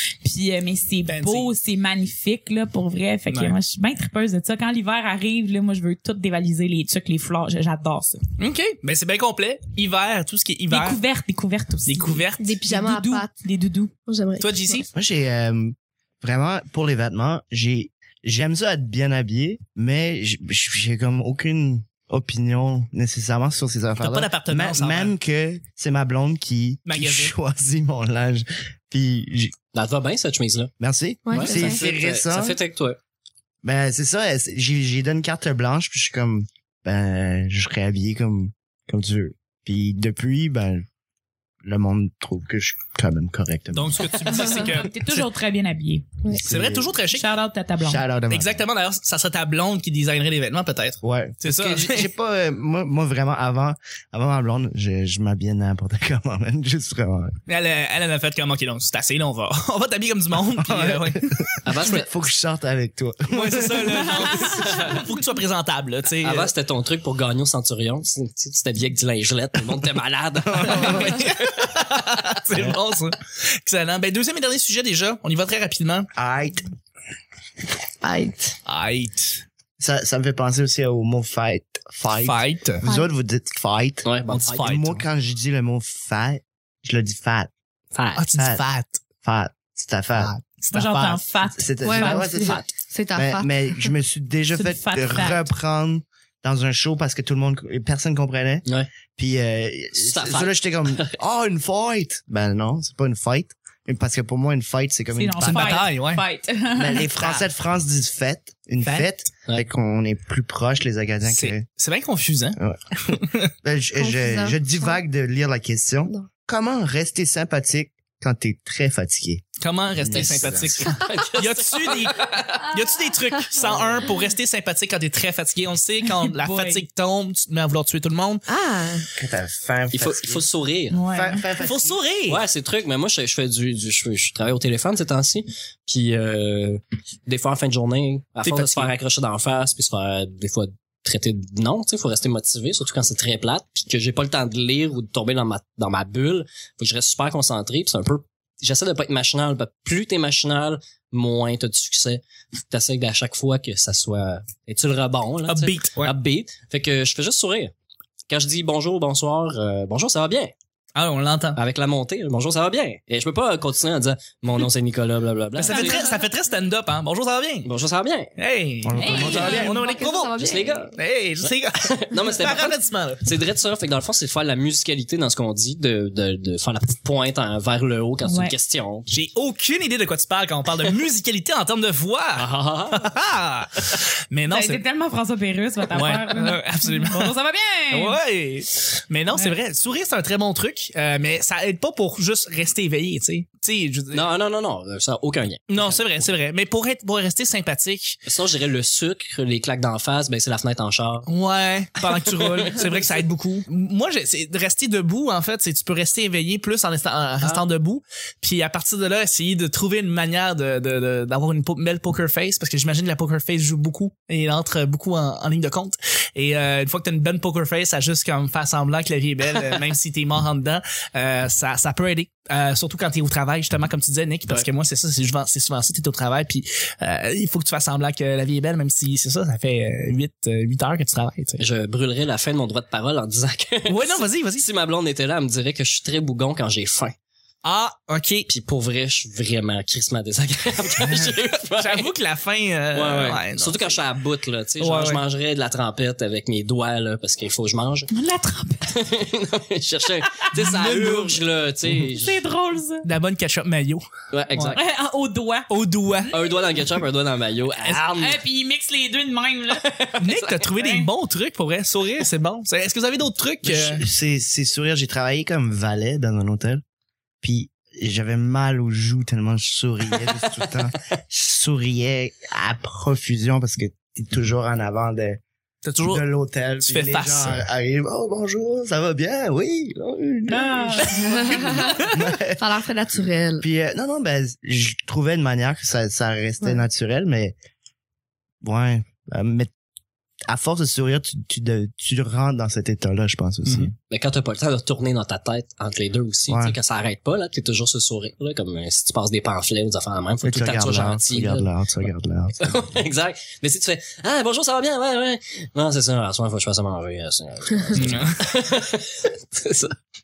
Puis euh, mais c'est Ben, beau, c'est magnifique là pour vrai. Fait que Ouais. moi je suis bien tripeuse de ça. Quand l'hiver arrive là, moi je veux tout dévaliser les trucs, les fleurs, j- j'adore ça. OK. Ben, c'est bien complet. Hiver, tout ce qui est Des hiver. couvertes, des couvertes aussi. Des couvertes. Des pyjamas à doudous, pattes. Des doudous. J'aimerais. Toi, JC? Moi, j'ai euh, vraiment, pour les vêtements, j'ai j'aime ça être bien habillé, mais j- j- j'ai comme aucune opinion nécessairement sur ces affaires-là. pas hein? d'appartenance Ma- en Même que c'est ma blonde qui, qui Magasin. choisit mon linge. Puis, j- Elle te va bien, cette chemise-là. merci. Ouais, Ouais, c'est ça. c'est c'est fait- récent. Ça fait avec toi. Ben, c'est ça. elle- c'est- J'ai j'ai donné une carte blanche, puis je suis comme, ben, je serais habillé comme, comme tu veux. Puis depuis, ben, le monde trouve que je suis quand même correct. Donc, ce que tu me dis, c'est que. T'es toujours très bien habillée. C'est vrai, toujours très chic. Shout out à ta blonde. Shout-out à ma- Exactement. D'ailleurs, ça serait ta blonde qui designerait les vêtements, peut-être. Ouais. C'est ça. Que j'ai j'ai pas, euh, moi, moi, vraiment, avant, avant ma blonde, je, je m'habillais n'importe comment, man. Juste vraiment. Elle, euh, elle, elle a fait comme, OK, donc, c'est assez, là, on va, on va t'habiller comme du monde. Puis, euh, ouais. Avant, c'était- Faut que je sorte avec toi. Ouais, c'est ça, là. genre, Faut que tu sois présentable, là, tu sais. Avant, c'était ton truc pour gagner au centurion. Tu tu- tu t'habillais avec du lingelette. Tout le monde était malade. C'est bon, ça. Excellent. Ben, deuxième et dernier sujet, déjà. On y va très rapidement. Aight. Aïe. Fight. Ça, ça me fait penser aussi au mot fight. Fight. Fight. Vous autres, vous dites fight. ouais, bon, On dit fight. fight. Moi, quand je dis le mot fat, je le dis fat. Fight. Ah, tu dis Fat. fat. Fat. C'est ta fat. C'est Moi ta j'entends fat. fat. C'était Ouais, ah ouais, ouais, c'est c'est- ça. C'est ta Ben, Mais, femme. mais je me suis déjà C'est fait une fat fact. reprendre dans un show parce que tout le monde, personne comprenait. Ouais. Puis euh, C'est ta ça, fat. ça, là, j'étais comme, oh, une fight. Ben non, c'est pas une fight. Parce que pour moi, une fight, c'est comme C'est une dans C'est batte. une Fight. bataille, ouais. Fight. Mais les Français de France disent fête, une Fête. fête. Ouais. Fait qu'on est plus proche, les Acadiens, que... C'est c'est bien confusant. Ben, je, je, Confusant. je divague de lire la question. Non. Comment rester sympathique quand t'es très fatigué. Comment rester Mais sympathique? y a-tu des, y a-tu des trucs 101 pour rester sympathique quand t'es très fatigué? On le sait, quand la Boy. fatigue tombe, tu te mets à vouloir tuer tout le monde. Ah! Quand t'as faim, Il faut, il faut sourire. Ouais. Faut sourire! Ouais, c'est le truc. Mais moi, je, je fais du, du je, je travaille au téléphone ces temps-ci. Puis euh, des fois en fin de journée, à T'es force de se fatigué. faire accrocher d'en face, puis se faire des fois traiter de non, tu sais, faut rester motivé, surtout quand c'est très plate, puis que j'ai pas le temps de lire ou de tomber dans ma dans ma bulle. Faut que je reste super concentré. Puis c'est un peu, j'essaie de pas être machinal. parce que Plus t'es machinal, moins t'as de succès. T'essaies d'à chaque fois que ça soit, et tu le rebond là. tu sais Upbeat. Ouais. upbeat. Fait que je fais juste sourire. Quand je dis bonjour, bonsoir, euh, bonjour, ça va bien. Ah, on l'entend. Avec la montée, bonjour, ça va bien. Et je peux pas continuer en disant mon nom c'est Nicolas, blablabla. Ça fait très, ça fait très stand-up, hein. Bonjour, ça va bien? Bonjour, ça va bien. Hey! On l'entend. Bonjour, ça va bien? On a les Bonjour, ça va promos! bien. Juste les gars. Hey, je sais, gars. Non, mais c'était Par important. arrondissement, là. C'est direct ça. Fait que dans le fond, c'est de faire la musicalité dans ce qu'on dit, de, de, de faire la petite pointe en- vers le haut quand c'est Ouais. une question. J'ai aucune idée de quoi tu parles quand on parle de musicalité en termes de voix. Ah, ah, ah. Ah! Mais non, Ça a c'est été tellement François Pérus, votre Ouais, affaire. là. euh, absolument. Bonjour, ça va bien! Ouais. Mais non, c'est Ouais. vrai. Sourire, c'est un très bon truc, euh, mais ça aide pas pour juste rester éveillé, tu sais. Tu sais. je veux dire- non, non, non, non, euh, ça n'a aucun lien. Non, c'est vrai, c'est vrai. Mais pour être, pour rester sympathique, Sinon, je dirais le sucre, les claques d'en face, ben c'est la fenêtre en char. ouais, pendant que tu roules, c'est vrai que ça aide beaucoup. Moi, j'ai- c'est de rester debout, en fait, c'est tu peux rester éveillé plus en restant, en restant debout. Puis à partir de là, essayer de trouver une manière de, de- de- d'avoir une po- belle poker face, parce que j'imagine que la poker face joue beaucoup et elle entre euh, beaucoup en, en ligne de compte. Et euh, une fois que t'as une bonne poker face, à juste comme faire semblant que la vie est belle, euh, même si t'es mort en dedans, euh, ça, ça peut aider. Euh, surtout quand t'es au travail, justement, comme tu disais, Nick, parce Ouais. que moi, c'est ça, c'est souvent, c'est souvent ça, t'es au travail, puis euh, il faut que tu fasses semblant que la vie est belle, même si c'est ça, ça fait euh, 8, heures que tu travailles. tu sais. Je brûlerais la fin de mon droit de parole en disant que Ouais, non, vas-y, vas-y. si ma blonde était là, elle me dirait que je suis très bougon quand j'ai faim. Ah, ok. Puis pour vrai, je suis vraiment crissement désagréable quand j'ai faim. J'avoue que la fin... euh, Ouais, ouais. ouais, non. Surtout quand je suis à bout, là, tu sais, genre, Ouais, je ouais. mangerais de la trempette avec mes doigts, là, parce qu'il faut que je mange. On l'a trempé. je cherchais, un- tu sais, ça Le urge, là, tu sais. je- C'est drôle, ça. De la bonne ketchup mayo. Ouais, exact. Ouais, en- au doigt. Au doigt. Un doigt dans le ketchup, un doigt dans le maillot. Arme. Et puis il mixe les deux de même, là. Nick, t'as trouvé des bons trucs pour vrai. Sourire, c'est bon. C'est- Est-ce que vous avez d'autres trucs? euh, Je- C'est, c'est sourire. J'ai travaillé comme valet dans un hôtel. Puis j'avais mal aux joues tellement je souriais de tout le temps. Je souriais à profusion parce que t'es toujours en avant de, T'as toujours... de l'hôtel. tu Puis fais les face. gens arrivent. Oh bonjour, ça va bien? Oui. Ah. ça a l'air très naturel. Puis euh, non, non, ben je trouvais une manière que ça, ça restait Ouais. naturel, mais ouais. euh, mais à force de sourire, tu, tu, de- tu rentres dans cet état-là, je pense aussi. Mhm. Mais quand t'as pas le temps de tourner dans ta tête entre les deux aussi, Ouais. tu sais, quand ça arrête pas, là, t'es toujours ce sourire, là, comme euh, si tu passes des pamphlets ou des affaires en même, faut Mais tout le temps que tu sois l'art, gentil. tu là. regardes l'art, tu regardes l'art. exact. Mais si tu fais, ah, bonjour, ça va bien, ouais, ouais. Non, c'est ça, à soir, faut que je fasse à manger. euh, c'est- C'est ça.